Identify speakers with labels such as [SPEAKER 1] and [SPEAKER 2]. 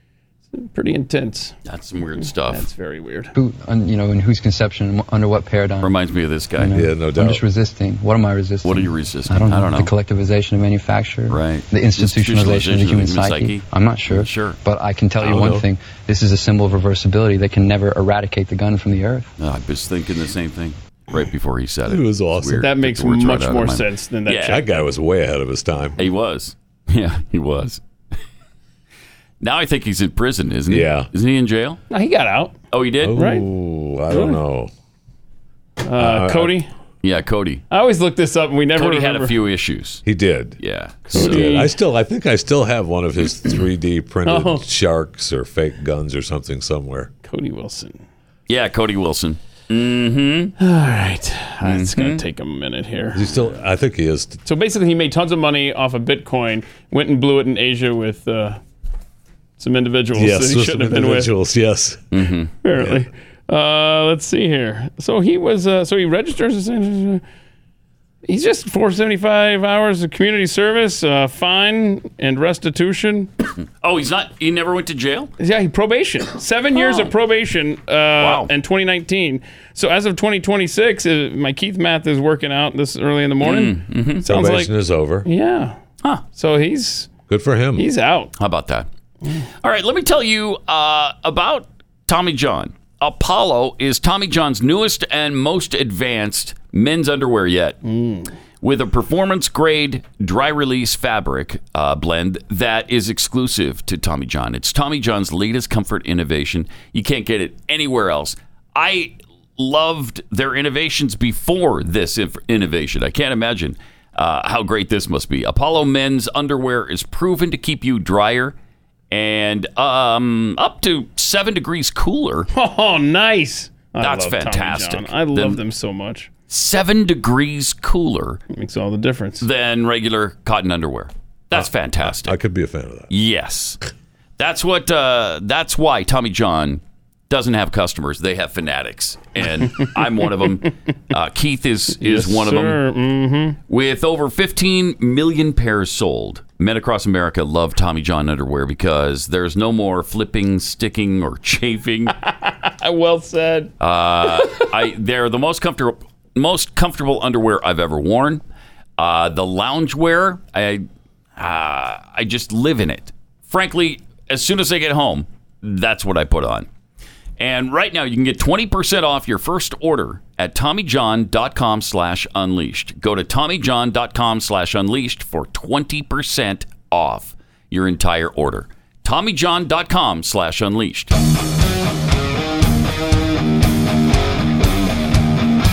[SPEAKER 1] it's pretty intense.
[SPEAKER 2] That's some weird stuff.
[SPEAKER 1] That's very weird.
[SPEAKER 3] who, un, you know, in whose conception, and under what paradigm?
[SPEAKER 2] Reminds me of this guy.
[SPEAKER 4] Yeah, no
[SPEAKER 3] I'm
[SPEAKER 4] doubt.
[SPEAKER 3] just resisting. What am I resisting?
[SPEAKER 2] What are you resisting?
[SPEAKER 3] I don't know.
[SPEAKER 2] I don't know.
[SPEAKER 3] The collectivization of manufacture.
[SPEAKER 2] Right.
[SPEAKER 3] The institutionalization of the human, psyche. I'm not sure.
[SPEAKER 2] Sure.
[SPEAKER 3] But I can tell you
[SPEAKER 4] don't
[SPEAKER 3] one
[SPEAKER 4] know.
[SPEAKER 3] thing. This is a symbol of reversibility that can never eradicate the gun from the earth.
[SPEAKER 2] No, I was thinking the same thing right before he said it.
[SPEAKER 4] It was awesome.
[SPEAKER 2] Weird.
[SPEAKER 1] That
[SPEAKER 2] Took
[SPEAKER 1] makes
[SPEAKER 2] the words right
[SPEAKER 1] much
[SPEAKER 2] out of
[SPEAKER 1] more
[SPEAKER 2] my-
[SPEAKER 1] sense than that
[SPEAKER 2] Yeah.
[SPEAKER 1] chick.
[SPEAKER 4] That guy was way ahead of his time.
[SPEAKER 2] He was. Yeah, he was. now I think he's in prison, isn't he?
[SPEAKER 4] Yeah.
[SPEAKER 2] Isn't he in jail?
[SPEAKER 1] No, he got out.
[SPEAKER 2] Oh, he did?
[SPEAKER 1] Right.
[SPEAKER 4] Ooh, I don't know.
[SPEAKER 1] Uh, Cody.
[SPEAKER 2] Yeah, Cody.
[SPEAKER 1] I always look this up, and we never
[SPEAKER 2] Cody had a
[SPEAKER 1] remember.
[SPEAKER 2] few issues.
[SPEAKER 4] He did.
[SPEAKER 2] Yeah.
[SPEAKER 4] He
[SPEAKER 2] So-
[SPEAKER 4] did. I still, I think I still have one of his 3D printed
[SPEAKER 1] Oh.
[SPEAKER 4] sharks or fake guns or something somewhere.
[SPEAKER 1] Cody Wilson.
[SPEAKER 2] yeah, Cody Wilson. Mm. mm-hmm.
[SPEAKER 1] All right. It's
[SPEAKER 2] Hmm?
[SPEAKER 1] going to take a minute here.
[SPEAKER 4] He's still, I think he is.
[SPEAKER 1] So basically, he made tons of money off of Bitcoin, went and blew it in Asia with uh, some individuals
[SPEAKER 4] Yes,
[SPEAKER 1] that he
[SPEAKER 4] with
[SPEAKER 1] shouldn't have
[SPEAKER 4] some
[SPEAKER 1] been with,
[SPEAKER 4] individuals. Yes,
[SPEAKER 2] Mm-hmm.
[SPEAKER 1] apparently. Uh, let's see here. So he was, uh, so he registers. as an- He's just 475 hours of community service, uh, fine, and restitution.
[SPEAKER 2] Oh, he's not. He never went to jail.
[SPEAKER 1] Yeah, he probation. Seven years of probation uh, in 2019. So as of 2026, uh, my Keith math is working out this early in the morning.
[SPEAKER 2] Mm-hmm.
[SPEAKER 1] Sounds like
[SPEAKER 4] probation is over.
[SPEAKER 1] yeah.
[SPEAKER 2] Mm, Huh.
[SPEAKER 1] So he's
[SPEAKER 4] Good for him.
[SPEAKER 1] he's out.
[SPEAKER 2] How about that? All right, let me tell you uh, about Tommy John. Apollo is Tommy John's newest and most advanced men's underwear yet. With a performance grade dry release fabric uh, blend that is exclusive to Tommy John. It's Tommy John's latest comfort innovation. You can't get it anywhere else. I loved their innovations before this inf- innovation. I can't imagine uh, how great this must be. Apollo men's underwear is proven to keep you drier and um, up to seven degrees cooler.
[SPEAKER 1] Oh, nice. I
[SPEAKER 2] That's
[SPEAKER 1] love Tommy
[SPEAKER 2] fantastic.
[SPEAKER 1] John. I love
[SPEAKER 2] Then-
[SPEAKER 1] them so much.
[SPEAKER 2] Seven degrees cooler
[SPEAKER 1] It makes all the difference.
[SPEAKER 2] than regular cotton underwear. That's fantastic.
[SPEAKER 4] I could be a fan of that.
[SPEAKER 2] Yes, that's what. Uh, that's why Tommy John doesn't have customers; they have fanatics, and I'm one of them. Uh, Keith is is one of them.
[SPEAKER 1] Mm-hmm.
[SPEAKER 2] With over 15 million pairs sold, men across America love Tommy John underwear because there's no more flipping, sticking, or chafing. Uh,
[SPEAKER 1] them. Well said.
[SPEAKER 2] I they're the most comfortable most comfortable underwear I've ever worn. Uh, the loungewear, I uh, I just live in it. Frankly, as soon as I get home, that's what I put on. And right now, you can get 20% off your first order at TommyJohn.com slash unleashed. Go to TommyJohn.com slash unleashed for 20% off your entire order. TommyJohn.com slash unleashed.